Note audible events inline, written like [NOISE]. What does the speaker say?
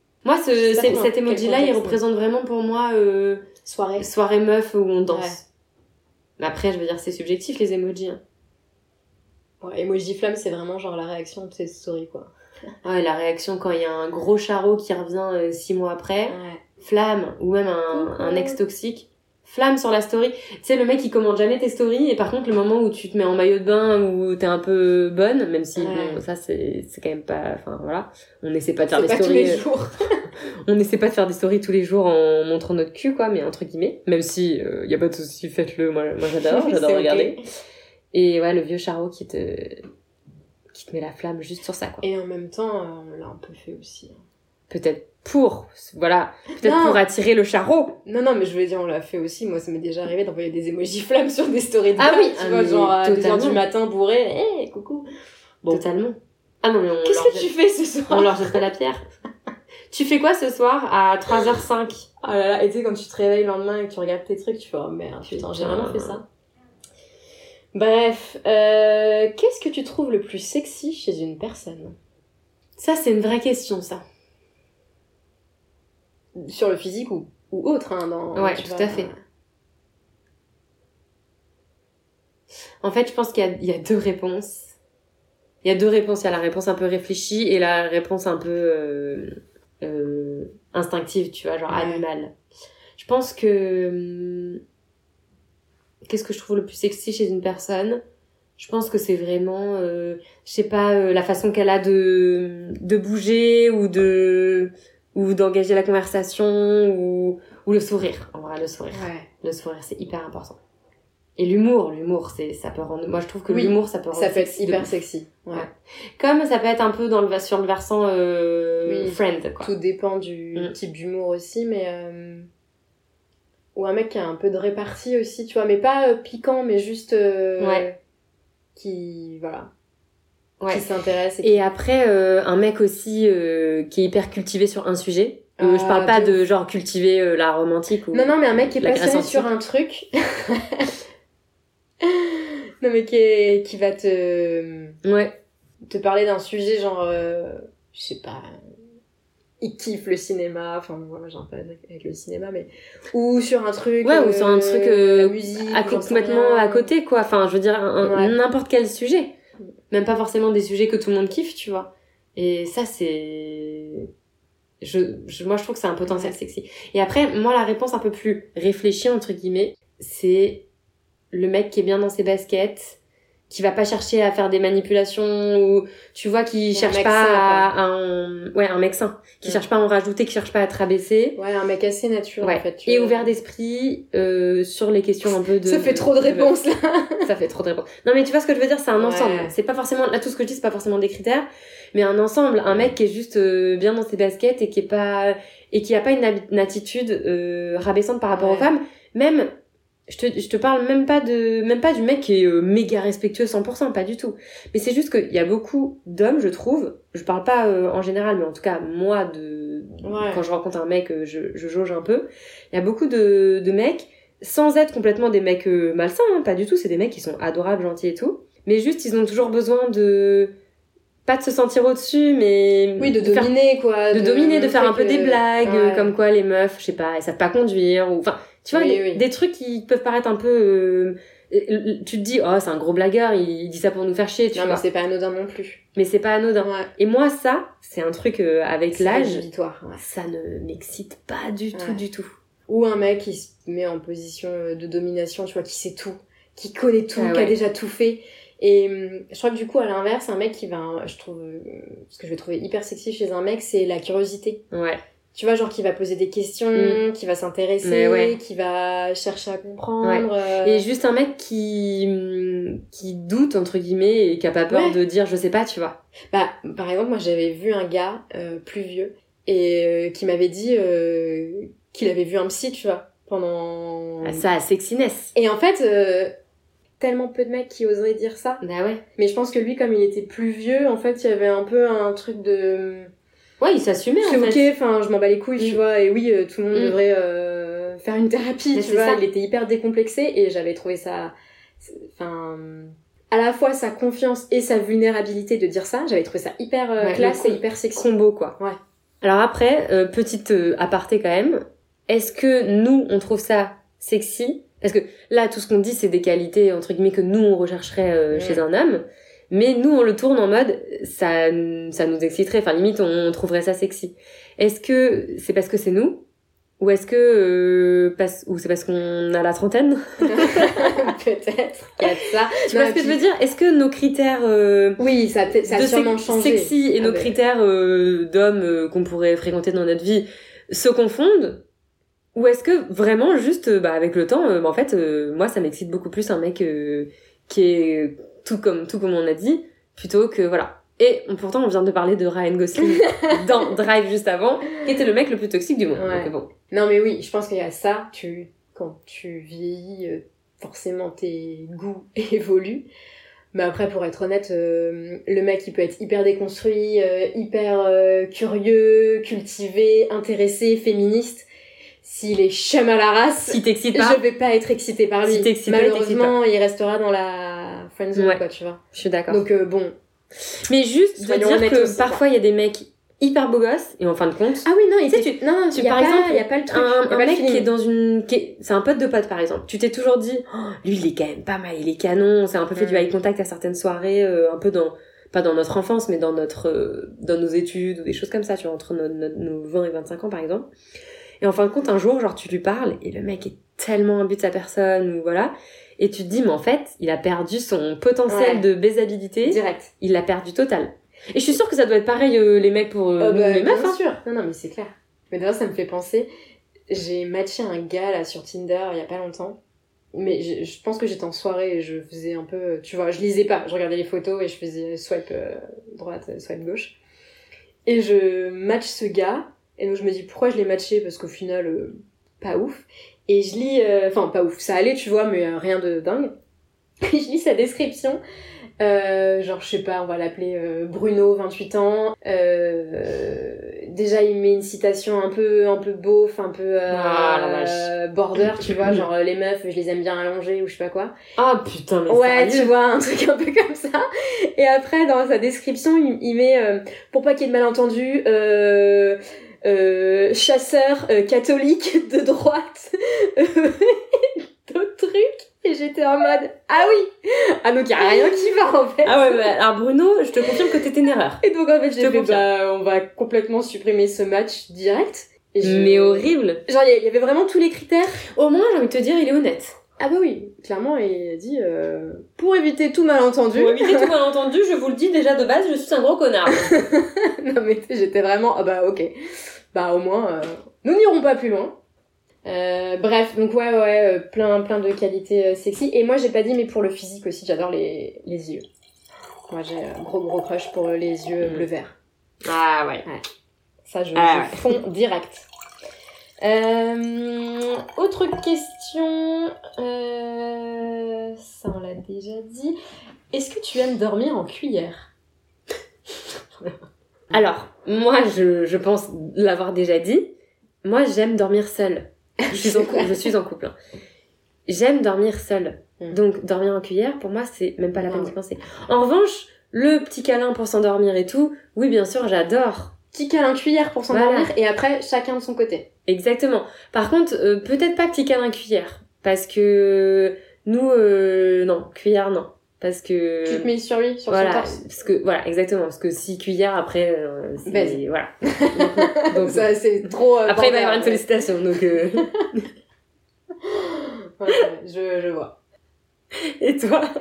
Moi, Je ce, sais pas c'est- comment- cet quel emoji-là, il contexte, représente vraiment pour moi euh, Soirée. soirée meuf où on Ouais. danse. Mais après, je veux dire, c'est subjectif les emojis. hein. Ouais, emoji flamme, c'est vraiment genre la réaction de tes souris, quoi. Ouais, la réaction quand il y a un gros charreau qui revient euh, six mois après, Ouais. flamme, ou même un, Coucou. un ex toxique, flamme sur la story. Tu sais, le mec, il commente jamais tes stories, et par contre, le moment où tu te mets en maillot de bain, où t'es un peu bonne, même si, Ouais. bon, ça, c'est c'est quand même pas. Enfin, voilà. On n'essaie pas de faire C'est des pas tous stories. les euh, jours. On n'essaie pas de faire des stories tous les jours en montrant notre cul, quoi, mais entre guillemets. Même si il y a pas de souci, faites-le. Moi, moi [LAUGHS] j'adore, C'est j'adore ok. regarder. Et ouais, le vieux charreau qui te qui te met la flamme juste sur ça, quoi. Et en même temps, euh, on l'a un peu fait aussi. hein. Peut-être pour, voilà, peut-être Non. pour attirer le charreau. Non, non, mais je voulais dire, on l'a fait aussi. Moi, ça m'est déjà arrivé d'envoyer des émojis [LAUGHS] flammes sur des stories de Ah femmes, oui, tu ah vois, mais genre à 2h totalement. du matin bourré, hé, coucou. Bon. Totalement. Ah non mais on Qu'est-ce leur que jette- tu fais ce on soir leur jette pas la pierre. tu fais quoi ce soir à 3h05 Oh là là, et tu sais, quand tu te réveilles le lendemain et que tu regardes tes trucs, tu fais, oh merde, putain, j'ai Putain. vraiment fait ça. Bref, euh, qu'est-ce que tu trouves le plus sexy chez une personne Ça c'est une vraie question ça. Sur le physique ou, ou autre, hein, dans, Ouais, tu tout vois, à fait. En fait, je pense qu'il y, a- il y a deux réponses. Il y a deux réponses. Il y a la réponse un peu réfléchie et la réponse un peu euh, euh, instinctive, tu vois, genre Ouais. animale. Je pense que. hum, Qu'est-ce que je trouve le plus sexy chez une personne Je pense que c'est vraiment, euh, je sais pas, euh, la façon qu'elle a de, de bouger ou de ou d'engager la conversation ou, ou le sourire. En vrai, le sourire. Ouais. Le sourire, c'est hyper important. Et l'humour, l'humour, c'est, ça peut rendre. Moi, je trouve que Oui, l'humour, ça peut rendre. Ça peut être sexy hyper de- sexy. Ouais. Ouais. Comme ça peut être un peu dans le, vers- sur le versant euh, Oui. friend, quoi. Tout dépend du Mm. type d'humour aussi, mais. euh, Ou un mec qui a un peu de répartie aussi, tu vois, mais pas euh, piquant, mais juste. euh, Ouais. Qui. Voilà. Ouais. Qui s'intéresse. et Et après, euh, un mec aussi euh, qui est hyper cultivé sur un sujet. Euh, Ah, je parle pas de de genre cultivé euh, la romantique ou. Non, non, mais un mec qui est La Grèce passionné antique. sur un truc. [LAUGHS] non, mais qui, est- qui va te, Ouais. te parler d'un sujet genre. euh, je sais pas. Il kiffe le cinéma, enfin voilà, j'ai un peu avec avec le cinéma, mais. Ou sur un truc. Ouais, ou sur un truc, euh, la musique, À j'en co- sais complètement rien. à côté, quoi. Enfin, je veux dire, un- un- euh, Ouais. n'importe quel sujet. Même pas forcément des sujets que tout le monde kiffe, tu vois. Et ça, c'est. Je, je- moi, je trouve que c'est un potentiel sexy. Et après, moi, la réponse un peu plus réfléchie, entre guillemets, c'est le mec qui est bien dans ses baskets, qui va pas chercher à faire des manipulations ou, tu vois, qui cherche mec pas sain, à, à en- ouais, un mec sain, qui Mm. cherche pas à en rajouter, qui cherche pas à te rabaisser. Ouais, un mec assez naturel Ouais. en fait. tu et vois. ouvert d'esprit euh, sur les questions un peu de. Ça fait trop de réponses là. [LAUGHS] Ça fait trop de réponses. Non, mais tu vois ce que je veux dire, c'est un Ouais. ensemble. C'est pas forcément, là, tout ce que je dis, c'est pas forcément des critères, mais un ensemble. Un mec qui est juste euh, bien dans ses baskets et qui est pas, et qui a pas une, hab- une attitude euh, rabaissante par rapport Ouais. aux femmes. Même, je te, je te parle même pas de, même pas du mec qui est euh, méga respectueux 100%, pas du tout. Mais c'est juste qu'il y a beaucoup d'hommes, je trouve, je parle pas euh, en général, mais en tout cas, moi, de, Ouais. quand je rencontre un mec, euh, je, je jauge un peu. Il y a beaucoup de, de mecs, sans être complètement des mecs euh, malsains, hein, pas du tout, c'est des mecs qui sont adorables, gentils et tout. Mais juste, ils ont toujours besoin de. Pas de se sentir au-dessus, mais. Oui, de faire- dominer quoi. de dominer, de faire un peu que- des blagues, Ouais. euh, comme quoi les meufs, je sais pas, elles savent pas conduire, ou enfin, tu vois, Oui, les- oui. des trucs qui peuvent paraître un peu. euh, euh, tu te dis, oh, c'est un gros blagueur, il dit ça pour nous faire chier, tu Non, mais vois. c'est pas anodin non plus. Mais c'est pas anodin. Ouais. Et moi, ça, c'est un truc euh, avec C'est l'âge, rédhibitoire, ouais. ça ne m'excite pas du tout, Ouais. du tout. Ou un mec qui se met en position euh, de domination, tu vois, qui sait tout, qui connaît tout, Ah qui a ouais. déjà tout fait. Et hum, je crois que du coup, à l'inverse, un mec qui va, hein, je trouve, euh, ce que je vais trouver hyper sexy chez un mec, c'est la curiosité. Ouais. Tu vois, genre qui va poser des questions, Mm. qui va s'intéresser, Mais ouais. qui va chercher à comprendre. euh, Et juste un mec qui, hum, qui doute, entre guillemets, et qui a pas peur Ouais. de dire je sais pas, tu vois. Bah, par exemple, moi j'avais vu un gars euh, plus vieux et euh, qui m'avait dit euh, qu'il avait vu un psy, tu vois, pendant. Ah, Ça a sexiness. Et en fait, euh, tellement peu de mecs qui oseraient dire ça. Bah ouais. Mais je pense que lui, comme il était plus vieux, en fait, il y avait un peu un truc de. Ouais, il s'assumait en C'est fait. ok, enfin, je m'en bats les couilles, tu Mm. vois. Et oui, euh, tout le monde Mm. devrait euh, faire une thérapie, Mais tu c'est vois. ça. Il était hyper décomplexé et j'avais trouvé ça. c'est- Enfin. À la fois sa confiance et sa vulnérabilité de dire ça, j'avais trouvé ça hyper euh, Ouais, classe le et com- hyper sexy. [LAUGHS] Combo quoi. Ouais. Alors après, euh, petite euh, aparté quand même. Est-ce que nous, on trouve ça sexy Parce que là, tout ce qu'on dit, c'est des qualités, entre guillemets, que nous, on rechercherait euh, Mm. chez un homme. Mais nous, on le tourne en mode, ça, ça nous exciterait. Enfin, limite, on, trouverait ça sexy. Est-ce que c'est parce que c'est nous ou est-ce que euh, parce, ou c'est parce qu'on a la trentaine [LAUGHS] Peut-être qu'il y a de ça. Tu Non, vois ce et que je puis- veux dire Est-ce que nos critères euh, Oui, ça, a peut- ça a de sûrement sex- changé. sexy et Ah nos ben. critères euh, d'hommes euh, qu'on pourrait fréquenter dans notre vie se confondent ou est-ce que vraiment juste euh, bah, avec le temps euh, bah, en fait euh, moi ça m'excite beaucoup plus un mec euh, qui est tout comme tout comme on a dit plutôt que voilà et on- pourtant on vient de parler de Ryan [LAUGHS] Gosling dans Drive juste avant qui était le mec le plus toxique du monde Ouais. donc bon Non, mais oui, je pense qu'il y a ça. Tu, quand tu vieillis, euh, forcément tes goûts [LAUGHS] évoluent. Mais après, pour être honnête, euh, le mec, il peut être hyper déconstruit, euh, hyper euh, curieux, cultivé, intéressé, féministe. S'il est chum à la race, si t'excites pas je vais pas être excitée par lui. Si t'excites pas, il t'excite Malheureusement, il restera dans la friendzone, Ouais. quoi, tu vois. je suis d'accord Donc euh, bon. mais juste de Soyons dire honnêtes que aussi, quoi. parfois il y a des mecs hyper beaux gosses et en fin de compte Ah oui, non, il Tu sais, était- non, non, tu- il y a par pas- exemple, il y a pas le truc. il y [LAUGHS] un, a un pas le mec qui est feeling. dans une qui est- c'est un pote de pote par exemple tu t'es toujours dit Oh, lui il est quand même pas mal il est canon c'est un peu fait du Mm. eye contact à certaines soirées euh, un peu dans pas dans notre enfance mais dans notre euh, dans nos études ou des choses comme ça tu vois entre nos, nos- nos 20 et 25 ans par exemple et en fin de compte un jour genre tu lui parles et le mec est tellement imbu de sa personne ou voilà et tu te dis mais en fait il a perdu son potentiel Ouais. de baisabilité direct. il l'a perdu total et je suis sûre que ça doit être pareil euh, les mecs pour euh, Ah nous, bah, les bien meufs hein. sûr. Non, non, mais c'est clair. Mais d'ailleurs, ça me fait penser. J'ai matché un gars là sur Tinder il y a pas longtemps. mais je, je pense que j'étais en soirée et je faisais un peu, tu vois, je lisais pas, je regardais les photos et je faisais swipe euh, droite, swipe gauche. Et je match ce gars, et donc je me dis pourquoi je l'ai matché, parce qu'au final, euh, pas ouf. Et je lis, euh, enfin pas ouf, ça allait, tu vois, mais euh, rien de dingue. [LAUGHS] Et je lis sa description, euh, genre je sais pas, on va l'appeler euh, Bruno, 28 ans. Euh, déjà il met une citation un peu, un peu beauf, un peu euh, Ah, la vache. border, [LAUGHS] tu vois, genre euh, les meufs, je les aime bien allongées ou je sais pas quoi. Ah putain, mais Ouais, tu sérieux vois, un truc un peu comme ça. Et après, dans sa description, il, il met, euh, pour pas qu'il y ait de malentendus, euh, euh, chasseur euh, catholique de droite, [LAUGHS] euh, d'autres trucs. Et j'étais en mode, ah oui Ah donc, il a rien qui va, en fait. Ah ouais, bah, alors Bruno, je te confirme que t'étais une erreur. Et donc, en fait, j'ai te fait, confirme. bah, on va complètement supprimer ce match direct. Et je- Mais horrible. Genre, il y a- il y avait vraiment tous les critères. Au moins, j'ai envie de te dire, il est honnête. Ah bah oui, clairement, il a dit, euh, pour éviter tout malentendu... Pour éviter tout malentendu, je vous le dis déjà de base, je suis un gros connard. [LAUGHS] Non mais tu sais, j'étais vraiment ah bah ok bah au moins euh, nous n'irons pas plus loin. Euh, bref donc ouais ouais euh, plein plein de qualités euh, sexy et moi j'ai pas dit mais pour le physique aussi j'adore les les yeux. Moi j'ai un gros gros crush pour euh, les yeux Mhm. bleu vert. Ah ouais. Ça je, Ah je fonds direct. Euh, autre question, euh, ça on l'a déjà dit. Est-ce que tu aimes dormir en cuillère Alors, moi, je, je pense l'avoir déjà dit. Moi, j'aime dormir seule. Je suis en, cou- je suis en couple. hein. J'aime dormir seule. Mm. Donc, dormir en cuillère, pour moi, c'est même pas la Ah peine d'y ouais. penser. En revanche, le petit câlin pour s'endormir et tout, oui, bien sûr, j'adore. Petit câlin cuillère pour Voilà. s'endormir et après chacun de son côté. Exactement. Par contre, euh, peut-être pas petit câlin cuillère. Parce que nous, euh, non, cuillère, non. Parce que... Tu te mets sur lui, sur Euh, voilà, son torse. parce que voilà exactement parce que si cuillère après euh, c'est- Vas-y. [LAUGHS] voilà Donc, donc, Ça, c'est trop. euh, après il va y avoir une border, sollicitation donc [LAUGHS] euh, ouais. Ouais, ouais, je, je vois. et toi